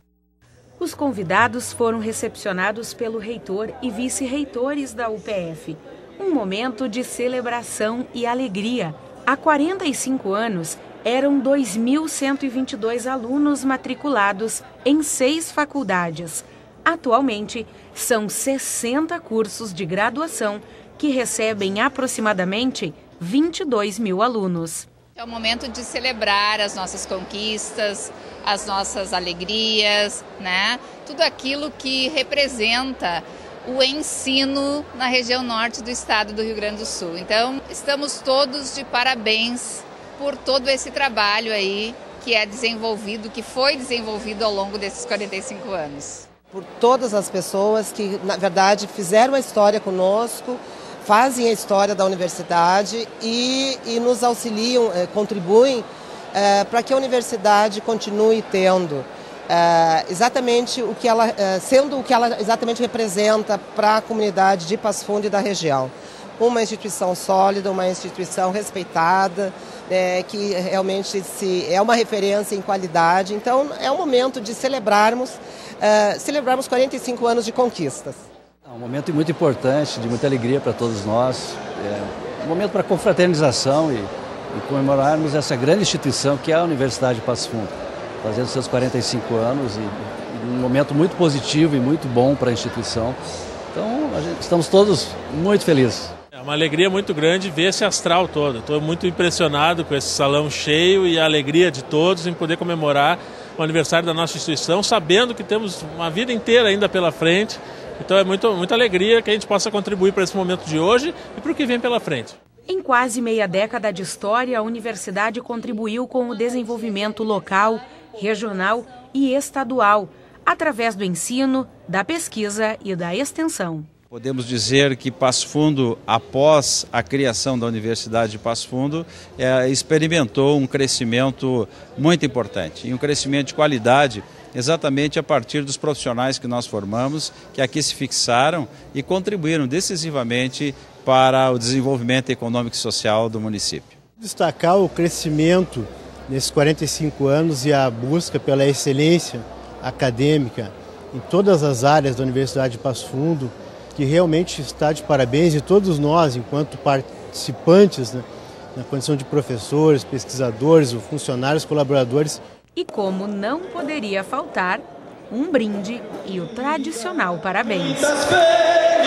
Os convidados foram recepcionados pelo reitor e vice-reitores da UPF. Um momento de celebração e alegria. Há 45 anos, eram 2.122 alunos matriculados em seis faculdades. Atualmente, são 60 cursos de graduação que recebem aproximadamente 22 mil alunos. É o momento de celebrar as nossas conquistas, as nossas alegrias, né? Tudo aquilo que representa o ensino na região norte do estado do Rio Grande do Sul. Então, estamos todos de parabéns por todo esse trabalho aí que é desenvolvido, que foi desenvolvido ao longo desses 45 anos. Por todas as pessoas que, na verdade, fizeram a história conosco, fazem a história da universidade e, e nos auxiliam, eh, contribuem eh, para que a universidade continue tendo eh, exatamente o que ela, sendo o que ela exatamente representa para a comunidade de Passo Fundo e da região. Uma instituição sólida, uma instituição respeitada, é, que realmente se, é uma referência em qualidade. Então, é um momento de celebrarmos, uh, celebrarmos 45 anos de conquistas. É um momento muito importante, de muita alegria para todos nós. É um momento para confraternização e, e, comemorarmos essa grande instituição que é a Universidade de Passo Fundo, fazendo seus 45 anos e, um momento muito positivo e muito bom para a instituição. Então, gente, estamos todos muito felizes. Uma alegria muito grande ver esse astral todo. Estou muito impressionado com esse salão cheio e a alegria de todos em poder comemorar o aniversário da nossa instituição, sabendo que temos uma vida inteira ainda pela frente. Então é muito, muita alegria que a gente possa contribuir para esse momento de hoje e para o que vem pela frente. Em quase meia década de história, a universidade contribuiu com o desenvolvimento local, regional e estadual, através do ensino, da pesquisa e da extensão. Podemos dizer que Passo Fundo, após a criação da Universidade de Passo Fundo, é, experimentou um crescimento muito importante e um crescimento de qualidade exatamente a partir dos profissionais que nós formamos, que aqui se fixaram e contribuíram decisivamente para o desenvolvimento econômico e social do município. Destacar o crescimento nesses 45 anos e a busca pela excelência acadêmica em todas as áreas da Universidade de Passo Fundo, que realmente está de parabéns e todos nós, enquanto participantes, né, na condição de professores, pesquisadores, funcionários, colaboradores. E como não poderia faltar, um brinde e o tradicional parabéns. Muitas